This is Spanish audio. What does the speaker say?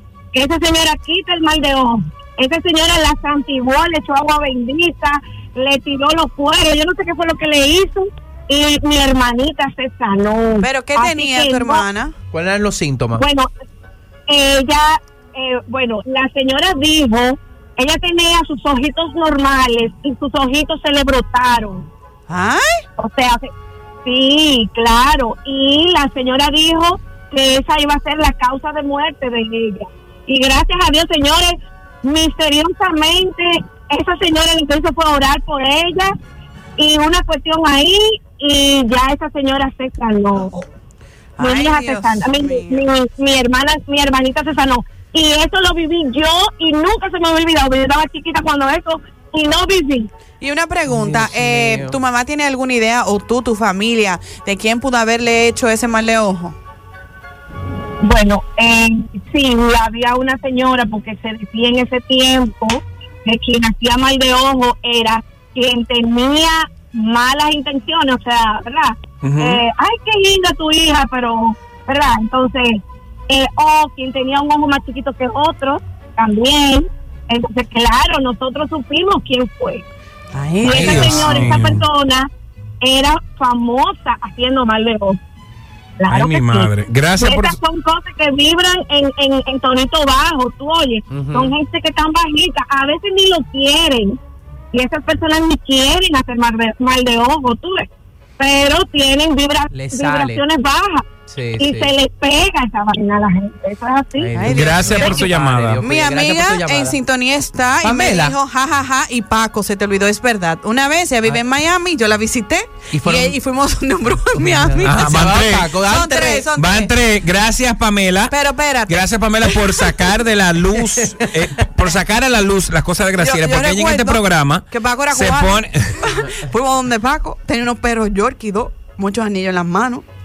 que esa señora quita el mal de ojo. Esa señora la santiguó, le echó agua bendita, le tiró los cueros, yo no sé qué fue lo que le hizo. Y mi hermanita se sanó. ¿Pero qué Así tenía tu hermana? ¿Cuáles eran los síntomas? Bueno, ella, eh, bueno, la señora dijo, ella tenía sus ojitos normales y sus ojitos se le brotaron. ¿Ay? O sea, sí, claro. Y la señora dijo que esa iba a ser la causa de muerte de ella. Y gracias a Dios, señores, misteriosamente esa señora entonces fue a orar por ella y una cuestión ahí y ya esa señora se sanó. Mi, Ay, hija se sanó. Mi, mi, mi, hermana, mi hermanita se sanó. Y eso lo viví yo y nunca se me había olvidado. Yo estaba chiquita cuando eso y no viví. Y una pregunta, eh, ¿tu mamá tiene alguna idea o tú, tu familia, de quién pudo haberle hecho ese mal de ojo? Bueno, eh, sí, había una señora porque se decía en ese tiempo que quien hacía mal de ojo era quien tenía malas intenciones, o sea, ¿verdad? Ujú. Eh, ay, qué linda tu hija, pero, ¿verdad? Entonces, eh, o quien tenía un ojo más chiquito que otro, también. Entonces, claro, nosotros supimos quién fue. Ay, Y Ay, esa Dios señora, mío. esa persona, era famosa haciendo mal de ojo. Claro Ay, que mi sí. madre. Gracias por. Esas son cosas que vibran en, en, en tonito bajo, tú oyes. Ujú. Son gente que están bajitas, a veces ni lo quieren. Y esas personas ni quieren hacer mal de, mal de ojo, tú ves. Pero tienen vibra- Les sale. vibraciones bajas Sí, y sí. se les pega esa vaina a la gente. Eso es así. Ay, Ay, Dios Gracias mío. por su Padre, llamada. Dios mío, Mi gracias por amiga su en llamada. sintonía está y Pamela. me dijo, jajaja, y Paco, se te olvidó, es verdad. Una vez ella vive Ah. en Miami, yo la visité y, Y fueron- y fuimos de un brujo en Miami. Ajá, Se van va, tres. Paco, dan son tres, tres. son Van tres. tres. Gracias, Pamela. Pero espérate. Gracias, Pamela, por sacar de la luz, eh, por sacar a la luz las cosas de Graciela. Yo- yo porque ella en este recuerdo programa que Paco era se cubano. pone. Fuimos donde Paco, tenía unos perros Yorkie, dos, muchos anillos en las manos